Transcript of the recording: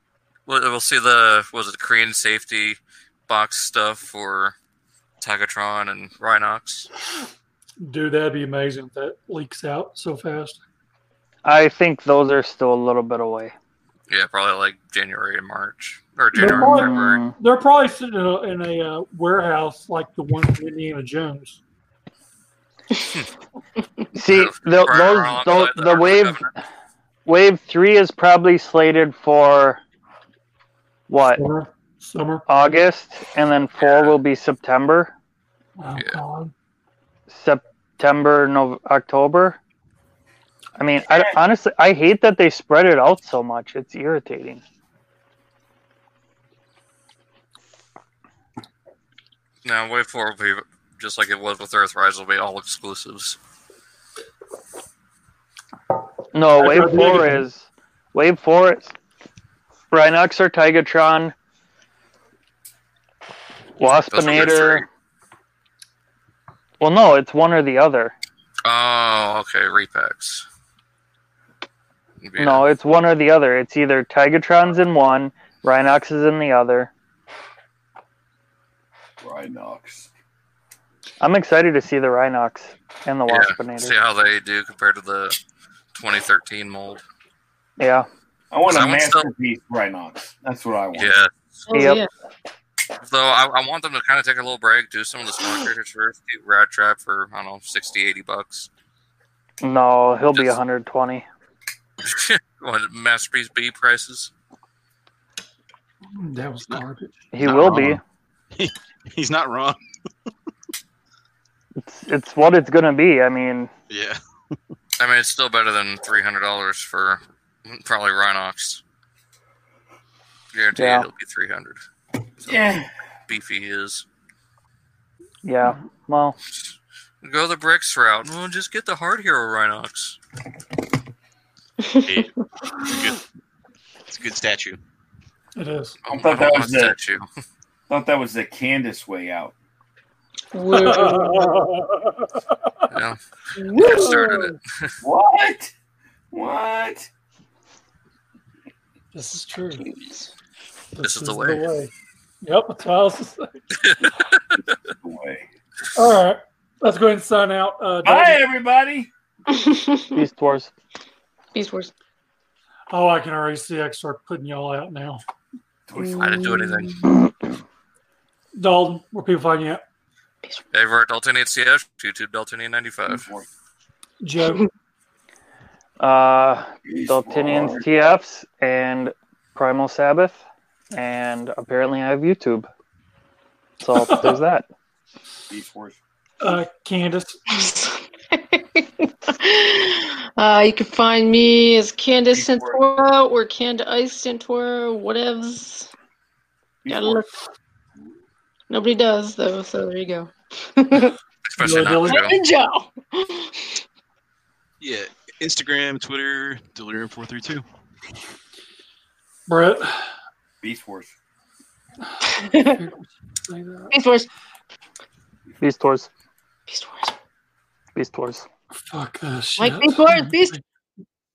we'll, we'll see the what was it Korean safety box stuff for Tagatron and Rhinox. Dude, that'd be amazing if that leaks out so fast. I think those are still a little bit away. Yeah, probably like January and March or They're January and probably, February. they're probably sitting in a, in a uh, warehouse like the one from Indiana Jones. See, the, Right those, around those the- the wave wave three is probably slated for what Summer. Summer. August, and then four will be September, Oh, God. September, Nov October. I mean, I, honestly, I hate that they spread it out so much. It's irritating. Now wave four will be just like it was with Earthrise. Will be all exclusives. No, That's wave what I'm four thinking. is wave four is Rhinox or Tigatron, Those are good Waspinator. Well, no, it's one or the other. Oh, okay, repacks. Yeah. No, it's one or the other. It's either Tigatron's in one, Rhinox is in the other. Rhinox. I'm excited to see the Rhinox and the yeah. Waspinator. See how they do compared to the 2013 mold. Yeah. I want I a want some- masterpiece Rhinox. That's what I want. Yeah. Oh, Yep. yeah. So I, I want them to kind of take a little break, do some of the small creatures first, do Rat Trap for, I don't know, 60, 80 bucks. No, he'll be Just- 120. what, Masterpiece B prices? That was garbage. He Not will wrong. be. He's not wrong. It's, it's what it's going to be. I mean, Yeah. I mean, it's still better than three hundred dollars for probably Rhinox. Guaranteed, Yeah. it'll be three hundred. yeah, Beefy he is. yeah. Well, Go the bricks route. Well, just get the hard hero Rhinox. Hey, it's, a good, it's a good statue. It is. I thought that was the statue. thought that was the Candace way out. Yeah. I started it. What? What? This is true. Please. This is the way. Yep, that's what I was just saying. Boy. All right, let's go ahead and sign out. Uh, Bye, David. everybody. Beast Wars. Beast Wars. oh, I can already see I can start putting y'all out now. I didn't do anything. Dalton, where people find you at? Over at Daltonian CF, YouTube Daltonian Mm. 95. Joe, Uh, Beast Daltinians Wars. TFs and Primal Sabbath, and apparently I have YouTube. So there's that. Beast Wars. uh, Candace. uh, you can find me as Candace Santora or Canda Ice Santora, whatevs. Beast Gotta Wars. look. Nobody does though, so there you go. Especially Yeah, not Billy. Joe. Joe. Yeah. Instagram, Twitter, Delirium432. Brett. Beast Wars. Say that. Beast Wars. Beast Wars. Beast Wars. Beast Wars. Fuck this shit. Like Beast Wars. Beast.